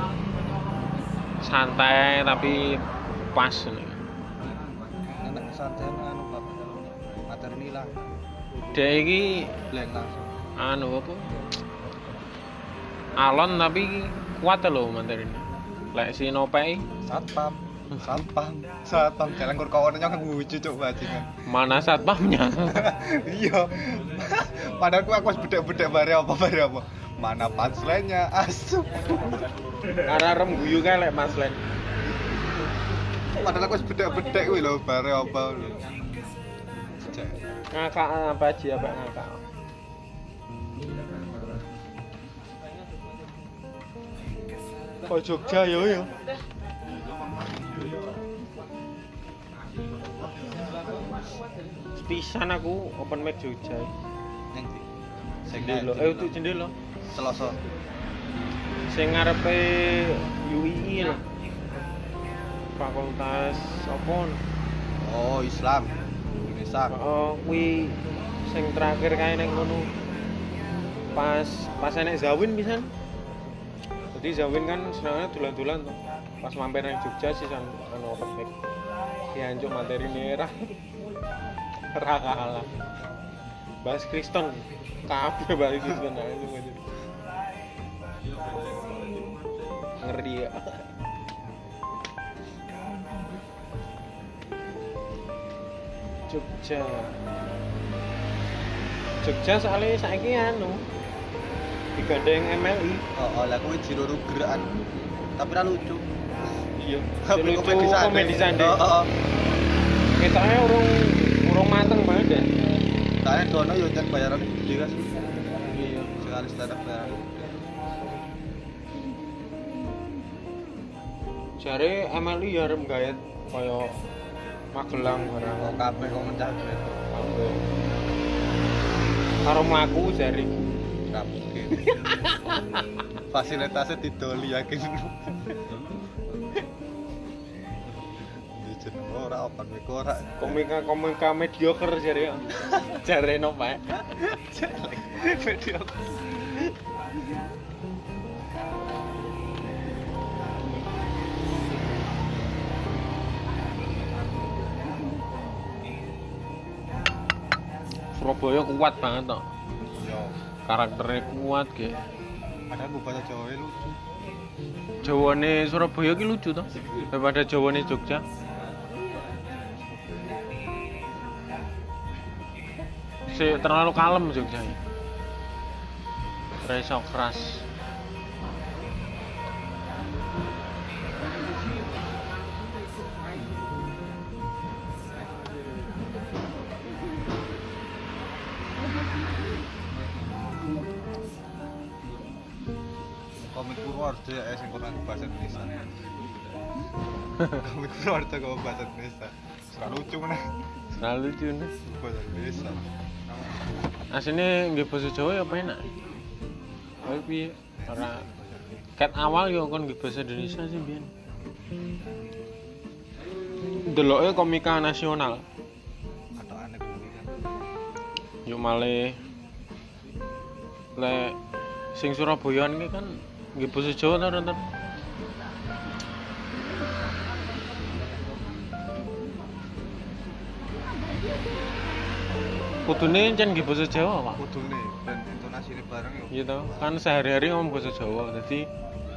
santai tapi pas ini. enak santai anu Bapak. materi ini hilang dia ini blank langsung anu apa alon tapi kuat loh materi ini lek si nopai satpam satpam satpam jalan kur kawan nyong ngucu cuk bajingan mana satpamnya iya padahal aku aku wis bedek-bedek bare apa bare apa mana punchline-nya asu arah rem guyu kan lek mas len padahal aku wis bedek-bedek kuwi lho bare apa lho Cek. ngakak apa aja apa ngakak Kok Oh, Jogja yo yo. Pisan aku open mic Jogja. Neng di. Sing Jendela. naik Eh itu jendela. Selasa. Sing ngarepe UII lho. Fakultas apa? Oh, Islam. Indonesia. Oh, kuwi sing terakhir kae nang ngono. Pas pas enek Zawin pisan. Jadi Zawin kan senangnya dulan-dulan tuh. Pas mampir nang Jogja sih san anu open mic. Dianjuk materi merah. Ra kalah. Bahas Kristen. Kabeh bahas Kristen aja gitu. Ngeri ya. Jogja. Jogja soalnya saiki anu digandeng E. MLI. Oh, oh, lah kuwi jiro rugeran. Tapi ra lucu. Iya. Tapi Lucu komedi sande. komedi sande. Oh, oh, oh. Ketoknya urung urung mateng banget deh. Soalnya dono yo cek bayaran gede kan. Iya. Sekali stand up bayaran. Jare MLI ya arep gayet kaya Magelang barang Kok kabeh kok mencah duit. Ambe. Karo mlaku jare Ra mungkin. Fasilitasnya didoli yakin. Dijen ora open mic ora. komika komika mediocre jare. jare no Pak. Video. Surabaya kuat banget tok. Yo. Karakternya kuat ge. Padahal bubasa Jawa lucu. Jawane Surabaya ki lucu toh daripada Jawane Jogja. Si, terlalu kalem Jogja. ya. Reso keras. komik Purworejo ya sing kurang bahasa Indonesia komik Purworejo kok bahasa Indonesia suka lucu mana Selalu lucu nih. bahasa Indonesia Asine nggih basa Jawa ya penak. Kowe piye? Ora ket awal ya kon nggih basa Indonesia sih biyen. Deloke komika nasional. atau aneh komik kan yo male le sing Surabayaan ki kan nggih basa Jawa ta nonton Kudune encen nggih basa Jawa, Pak. kudune dan intonasi ini bareng yo Iya toh, kan sehari-hari ngomong bahasa Jawa. Jadi